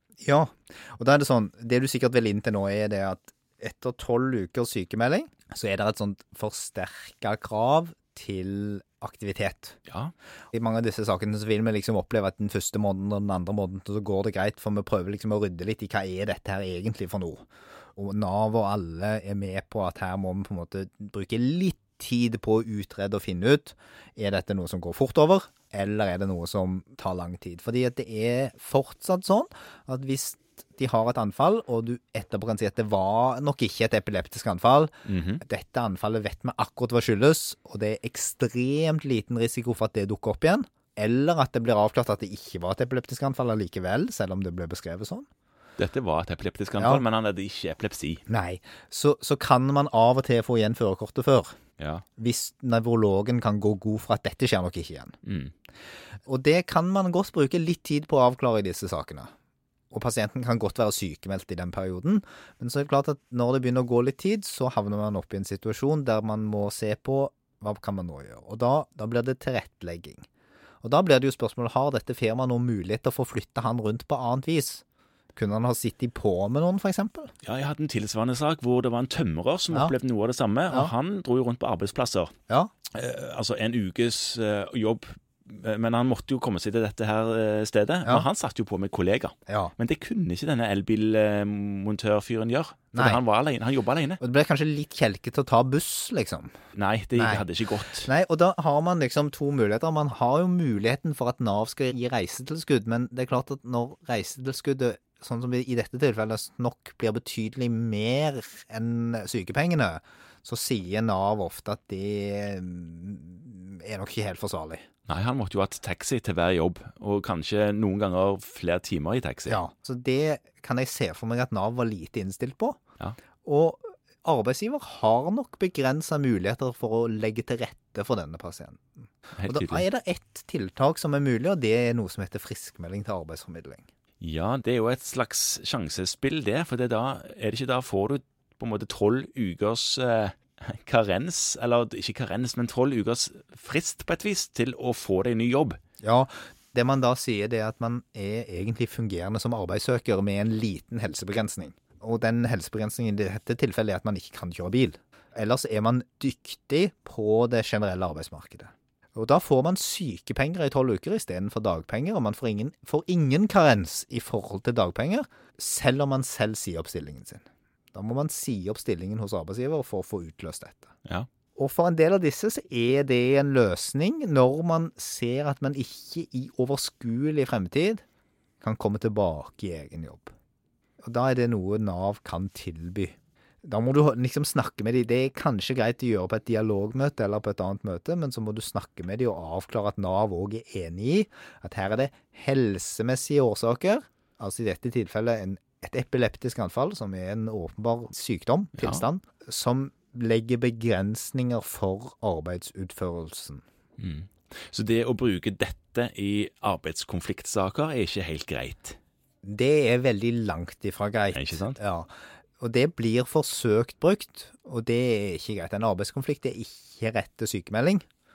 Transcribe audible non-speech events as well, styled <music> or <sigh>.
Ja. Og da er det sånn, det du sikkert vil inn til nå, er det at etter tolv ukers sykemelding, så er det et sånt forsterka krav til aktivitet. Ja. I mange av disse sakene så vil vi liksom oppleve at den første måneden og den andre måneden så går det greit, for vi prøver liksom å rydde litt i hva er dette her egentlig for noe. Og Nav og alle er med på at her må vi på en måte bruke litt tid på å utrede og finne ut er dette noe som går fort over, eller er det noe som tar lang tid. Fordi at det er fortsatt sånn at hvis de har et anfall, og du etterpå kan si at det var nok ikke et epileptisk anfall, mhm. dette anfallet vet vi akkurat hva skyldes, og det er ekstremt liten risiko for at det dukker opp igjen. Eller at det blir avklart at det ikke var et epileptisk anfall allikevel, selv om det ble beskrevet sånn. Dette var et epileptisk anfall, Ja. men han hadde ikke epilepsi. Nei, så, så kan man av og til få igjen førerkortet før. Ja. Hvis nevrologen kan gå god for at dette skjer nok ikke igjen. Mm. Og det kan man godt bruke litt tid på å avklare i disse sakene. Og pasienten kan godt være sykemeldt i den perioden, men så er det klart at når det begynner å gå litt tid, så havner man opp i en situasjon der man må se på hva kan man nå gjøre. Og da, da blir det tilrettelegging. Og da blir det jo spørsmålet har dette firmaet noen mulighet til å få flytte han rundt på annet vis. Kunne han ha sittet på med noen, for eksempel? ja, jeg hadde en tilsvarende sak hvor det var en tømrer som Ja. opplevde noe av det samme. Ja. Og han dro jo rundt på arbeidsplasser. Ja. Eh, altså en ukes eh, jobb. Eh, Men han måtte jo komme seg til dette her eh, stedet. Ja. Men han satt jo på med kollegaer. ja. Men det kunne ikke denne elbilmontørfyren gjøre. For Nei. han, var alene. han jobba alene. Og det blir kanskje litt kjelkete å ta buss, liksom. Nei, det Nei. hadde ikke gått. Nei, og da har man liksom to muligheter. Man har jo muligheten for at Nav skal gi reisetilskudd, men det er klart at når reisetilskuddet, sånn som i dette tilfellet, nok blir betydelig mer enn sykepengene, så sier Nav ofte at det mm, er nok ikke helt forsvarlig. Nei, han måtte jo hatt taxi til hver jobb, og kanskje noen ganger flere timer i taxi. Ja. Så det kan jeg se for meg at Nav var lite innstilt på. Ja. Og arbeidsgiver har nok begrensa muligheter for å legge til rette for denne pasienten. Helt Og da tydelig. er det ett tiltak som er mulig, og det er noe som heter friskmelding til arbeidsformidling. Ja, det er jo et slags sjansespill, det. For det er da, er det ikke da får du på en måte tolv ukers eh, <laughs> karens, eller ikke karens, men tolv ukers frist på et vis til å få deg ny jobb. Ja, Det man da sier, det er at man er egentlig fungerende som arbeidssøker med en liten helsebegrensning. Og den helsebegrensningen i dette tilfellet er at man ikke kan kjøre bil. Ellers er man dyktig på det generelle arbeidsmarkedet. Og da får man sykepenger i tolv uker istedenfor dagpenger, og man får ingen, får ingen karens i forhold til dagpenger, selv om man selv sier opp stillingen sin. Da må man si opp stillingen hos arbeidsgiver for å få utløst dette. Ja. Og for en del av disse så er det en løsning når man ser at man ikke i overskuelig fremtid kan komme tilbake i egen jobb. Og da er det noe Nav kan tilby. Da må du liksom snakke med dem. Det er kanskje greit å gjøre på et dialogmøte eller på et annet møte, men så må du snakke med dem og avklare at Nav òg er enig i at her er det helsemessige årsaker, altså i dette tilfellet en, et epileptisk anfall, som er en åpenbar sykdom, Ja. tilstand, som legger begrensninger for arbeidsutførelsen. Mm. Så det å bruke dette i arbeidskonfliktsaker er ikke helt greit. Det er veldig langt ifra greit. Ikke sant? Ja. Og det blir forsøkt brukt, og det er ikke greit. En arbeidskonflikt er ikke rett til sykemelding.